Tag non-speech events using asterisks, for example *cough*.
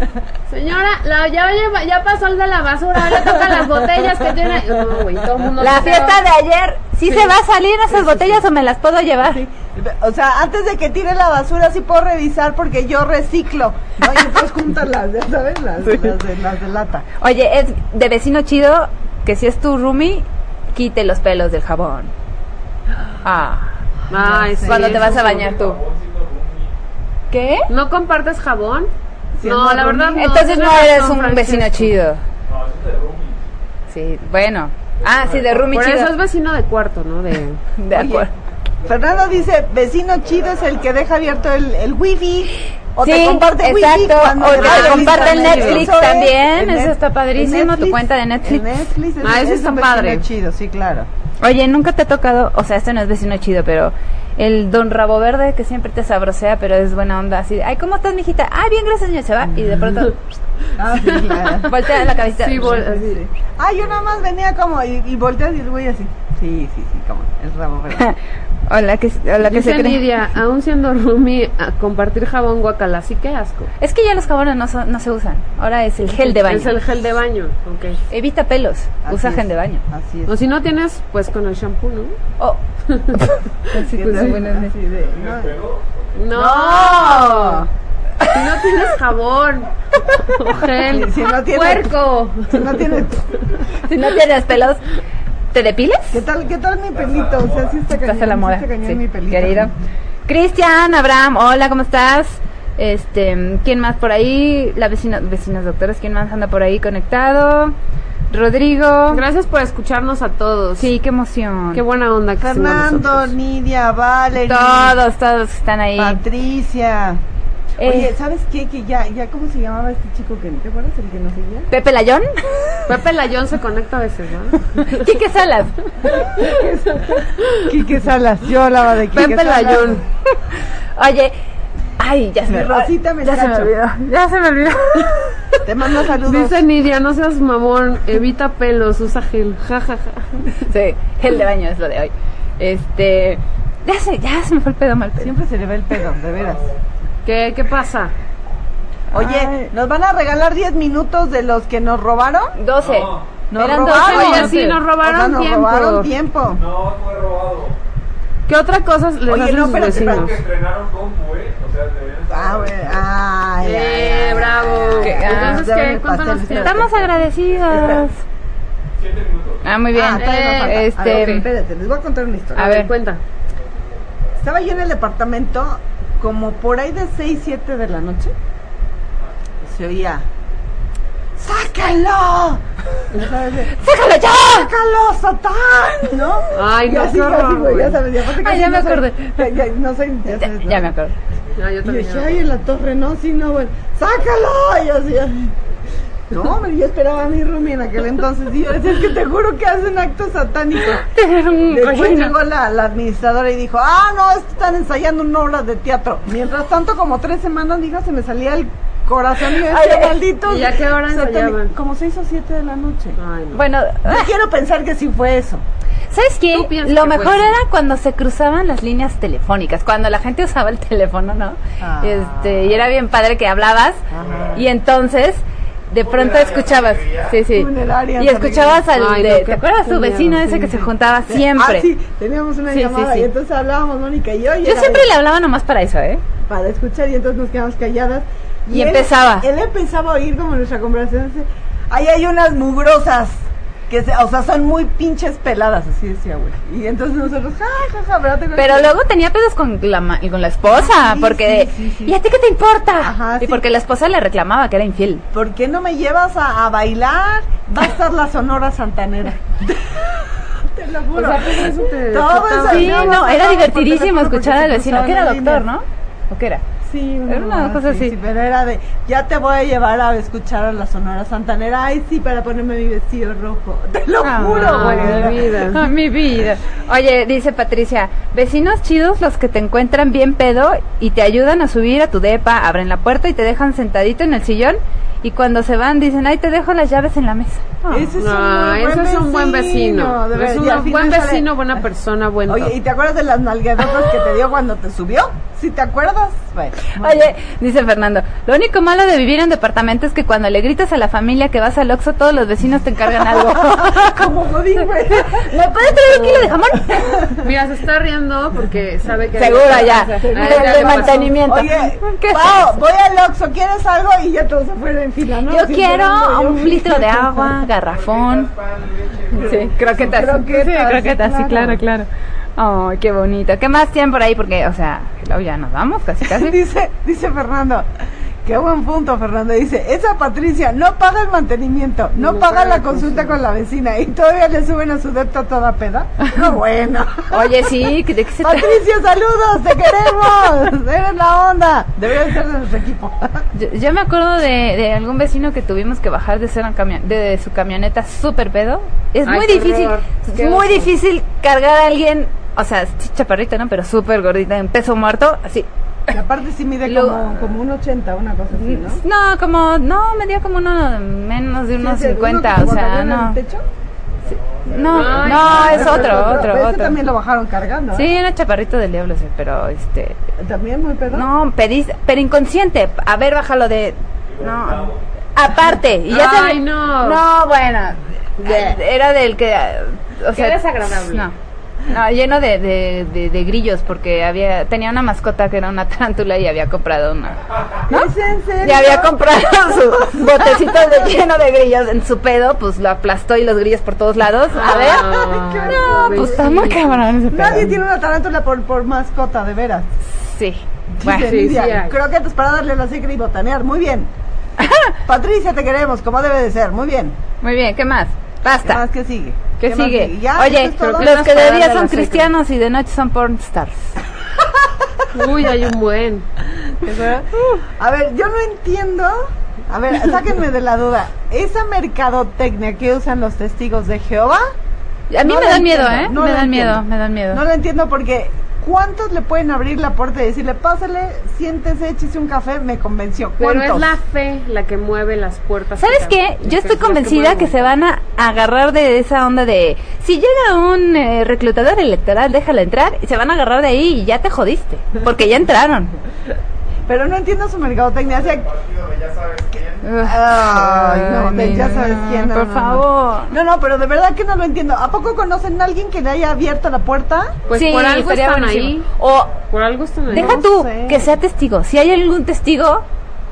señora, la- ya, lleva- ya pasó el de la basura, ahora toca las botellas que tiene. No, güey, todo el mundo. La se fiesta quedó- de ayer, ¿sí, se va a salir esas botellas o me las puedo llevar? O sea, antes de que tire la basura sí puedo revisar porque yo reciclo. ¿no? Y después juntan las, ya sabes, las, las de, las de lata. Oye, es de vecino chido, que si es tu roomie, quite los pelos del jabón. Ah, Ay, sí, cuando te eso vas a sí. bañar tú. ¿Qué? ¿No compartes jabón? Sí, no, no, la verdad. No, Entonces tienes no eres razón, un vecino Francesco. chido. Sí, bueno. Ah, sí, de roomie Por chido. eso es vecino de cuarto, ¿no? De... De acuerdo. Fernando dice, vecino chido es el que deja abierto el, el wifi. O Sí, te comparte wifi exacto, cuando o que vas te a comparte visitar el a Netflix Netflix. también, El eso Net- está el padrísimo, tu cuenta de el Netflix. Netflix es, Ah, eso es está un vecino padre. chido, sí, claro. Oye, nunca te ha tocado, o sea, este no es vecino chido, pero el don Rabo Verde que siempre te sabrosea, pero es buena onda, así, de, ay, ¿cómo estás, mijita? Ay, bien, gracias, señor, se va, y *laughs* de pronto Ah, sí, claro. voltea la cabecita. Sí, vol- así. Ah, yo nada más venía como y, y volteas y el güey así. Sí, sí, sí, como el ramo verde. *laughs* hola, que, hola, que Dice se cree. Lidia, aún siendo roomie, a compartir jabón guacala, sí que asco. Es que ya los jabones no, son- no se usan, ahora es el gel de baño. Es el gel de baño, ok. Evita pelos, Así usa es, gel de baño. Así es. O si no tienes, pues con el shampoo, ¿no? Oh. Sí, pues sí, sí, buenas así de- no. No. Si no tienes jabón. o Gel. Si no tiene- Puerco. Si no tiene. Si no tienes pelos, ¿te depiles? ¿Qué tal, qué tal mi pelito? O sea, sí está cañón. Estás a la sí moda. está cañón sí, mi pelito. querido. Cristian, Abraham, hola, ¿cómo estás? Este, ¿quién más por ahí? La vecina, vecinas doctoras, ¿quién más anda por ahí conectado? Rodrigo. Gracias por escucharnos a todos. Sí, qué emoción. Qué buena onda que estuvo Fernando, nosotros. Nidia, Valerie, Todos, todos están ahí. Patricia. Oye, Eh. ¿sabes qué? Que ya, ya, ¿cómo se llamaba este chico que te acuerdas? El que nos seguía. Pepe Layón. Pepe Layón se conecta a veces, *laughs* ¿no? Quique Salas. Quique Salas, yo hablaba de Quique Pepe Salas. Layón. Oye. Ay, ya se me Rosita ya se me Melcacho. olvidó. Ya se me olvidó. Te mando *laughs* saludos. Dice Nidia, no seas mamón, evita pelos, usa gel. Ja, ja, ja. sí, el de baño es lo de hoy. Este. Ya se, ya se me fue el pedo mal pedo. Siempre se le ve el pedo, de veras. ¿Qué, ¿Qué pasa? Oye, ¿nos van a regalar 10 minutos de los que nos robaron? 12. Nos Eran robaron. doce Oye, minutos. sí, nos robaron O sea, nos tiempo. robaron tiempo. No, fue robado. ¿Qué otra cosa les Oye, hacen no, sus espérate, vecinos? espérate. Entrenaron compu, ¿eh? O sea, deberían estar- Ah, güey, ay, ay, Eh, ay. bravo. Que- ah, Entonces, ya ven ¿qué? el Cuéntanos pastel, qué. espérate. Estamos agradecidos. Siete minutos. Ah, muy bien. Ah, todavía nos falta. Eh, A Ah, ver, este, espérate, les voy a contar una historia. A A ver. ver, cuenta. Estaba yo en el departamento como por ahí de 6, 7 de la noche. Se oía. ¡Sáquenlo! *laughs* ¡Sácalo ya! ¡Sácalo, Satán! ¿No? Ay, Y no, así, qué horror, así, güey, güey. ya sabes, y aparte Ay, casi ya me no soy- acordé. ya- ya- no sé, ya Ya, sabes, ¿no? ya me acuerdo. Ah, yo Y yo también. dije, ay, en la torre, no, sí, no, güey. ¡Sácalo! Y yo así, ay. No, hombre, yo esperaba a mi Rumi en aquel entonces. Y yo decía, es que te juro que hacen actos satánicos. Después llegó la, la administradora y dijo, ah, no, es que están ensayando una obra de teatro. Mientras tanto, como tres semanas, dijo, se me salía el corazón y yo decía, Ay, maldito. ¿y a qué hora ensayaban? Como seis o siete de la noche. Ay, no. Bueno, Yo quiero pensar que sí fue eso. ¿sabes qué? Tú piensas Lo que mejor fue así. era cuando se cruzaban las líneas telefónicas, cuando la gente usaba el teléfono, ¿no? Ah. Este, y era bien padre que hablabas y entonces de pronto escuchabas, sí, sí. Funeraria, Y escuchabas al Ay, no, de, qué- ¿te acuerdas qué tu vecino miedo, ese sí, que sí. se juntaba siempre? Ah, sí, teníamos una Sí, sí, llamada sí. y entonces hablábamos Mónica y yo. y Yo era siempre le hablaba nomás para eso, ¿eh? para escuchar y entonces nos quedamos calladas. Y él- empezaba. Él empezaba a oír como nuestra conversación. dice, Ahí hay unas mugrosas. Que se- o sea, son muy pinches peladas, así decía, güey. Y entonces nosotros, ja, ja, ja, ¿verdad? ¿Te acuerdas? Pero luego tenía pedos con la, ma- con la esposa, Sí, porque... sí, sí, sí. ¿Y a ti qué te importa? Ajá, y sí. porque la esposa le reclamaba que era infiel. ¿Por qué no me llevas a, a bailar? Va a estar la Sonora *laughs* Santanera. te lo juro. O sea, pues, todo eso te eso. chutaba. Sí, no, no, no, era no, divertidísimo porque escuchar al te vecino, cruzaban que era la doctor, línea. ¿no? ¿O qué era? Sí, Era una mamá, cosa sí, así. sí, pero era de, ya te voy a llevar a escuchar a la Sonora Santanera. Ay, sí, para ponerme mi vestido rojo. *laughs* Te lo Ah, juro, güey. mi vida. *laughs* Ah, mi vida. Oye, dice Patricia, vecinos chidos los que te encuentran bien pedo y te ayudan a subir a tu depa, abren la puerta y te dejan sentadito en el sillón y cuando se van dicen, ay, te dejo las llaves en la mesa. Ah. Ese es, No, un, muy eso Pues, es un buen vecino. de es verdad, y al un final buen sale- vecino, buena persona, buen Oye, ¿y te acuerdas de las nalgadotas que te dio cuando te subió? ¿Sí te acuerdas? Bueno, muy Oye, dice Fernando, lo único malo de vivir en departamento es que cuando le gritas a la familia que vas al Oxxo, todos los vecinos te encargan algo. *laughs* bien. como jodín, güey. ¿Me puedes traer un kilo de jamón? *laughs* *laughs* Mira, se está riendo porque sabe que... Segura ya. Ah, De, ya de pasó. mantenimiento. Oye, ¿Qué Pau, voy al Oxxo, ¿quieres algo? Y ya todos se fueron en fila, ¿no? Yo Así quiero esperando, yo. un litro de agua, garrafón. Sí, croquetas. croquetas, sí, croquetas, sí, sí, claro, claro. claro. Ay, qué bonito. ¿Qué más tienen por ahí? Porque, o sea, luego ya nos vamos casi, *laughs* casi. *laughs* Dice, dice Fernando, qué buen punto, Fernando. Dice, esa Patricia no paga el mantenimiento, no, paga la consulta con la vecina y todavía le suben a su depto toda peda. *laughs* No, bueno. Oye, sí, ¿de qué se trata? Patricia, saludos, te queremos. Eres la onda. Deberías ser de nuestro equipo. Yo, yo me acuerdo de, de algún vecino que tuvimos que bajar de, ser un camio- de, de su camioneta súper pedo. Es Ay, muy qué difícil, horror. Qué es muy oso. difícil cargar a alguien, o sea, sí, chaparrito, ¿no? Pero súper gordita, en peso muerto, así. Y aparte sí mide Lo- como, como un 80, una cosa así, ¿no? No, como, no, me dio como uno, menos de unos Sí, es el uno que 50, o como sea, cayó en el no. techo. No, Ay, no, no, es otro, otro, Pero ese otro. también lo bajaron cargando. Sí, ¿eh? era chaparrito del diablo, sí, pero este. También muy pedo. No, pedís, pero inconsciente. A ver, bájalo de. No. Aparte. Y ya se- Ay, no. No, bueno. Era del que. ah, O sea, desagradable. No. No, lleno de, de, de- de grillos, porque había tenía una mascota que era una tarántula y había comprado una. ¿Es en serio? Y había comprado *laughs* su botecito de, lleno de grillos en su pedo, pues lo aplastó y los grillos por todos lados. A ver. Ay, *laughs* qué no, pues está muy pobrecito. cabrón ese Nadie pedo. tiene una tarántula por, por mascota, de veras. Sí. Dice Bueno, sí, Lidia, sí hay. Croquetas para darle la secre y botanear. Muy bien. *laughs* Patricia, te queremos, como debe de ser. Muy bien. Muy bien, ¿qué más? ¿Qué Basta. más que sigue? ¿Qué más sigue? Ya, Oye, ¿esto es todo? creo los que de Para día darle son la cristianos y de noche son porn stars. Uy, hay un buen. *laughs* A ver, yo no entiendo. A ver, sáquenme de la duda. Esa mercadotecnia que usan los testigos de Jehová, A mí No me lo dan miedo, entiendo, ¿eh? no me lo dan miedo, entiendo. me dan miedo. no la entiendo porque ¿cuántos le pueden abrir la puerta y decirle, pásale, siéntese, échese un café? Me convenció. Pero ¿Cuántos? es la fe la que mueve las puertas. ¿Sabes qué? Yo estoy convencida que se van a agarrar de esa onda de si llega un eh, reclutador electoral, déjala entrar, y se van a agarrar de ahí y ya te jodiste, porque ya entraron. Pero no entiendo su mercadotecnia. O sea, Ay, no, de ya sabes quién, no, Por no, no. favor. no, no, pero de verdad que no lo entiendo. ¿A poco conocen a alguien que le haya abierto la puerta? Pues Sí, por algo estaría están buenísimo. ahí. O Por algo están ahí. deja No tú sé. que sea testigo. Si hay algún testigo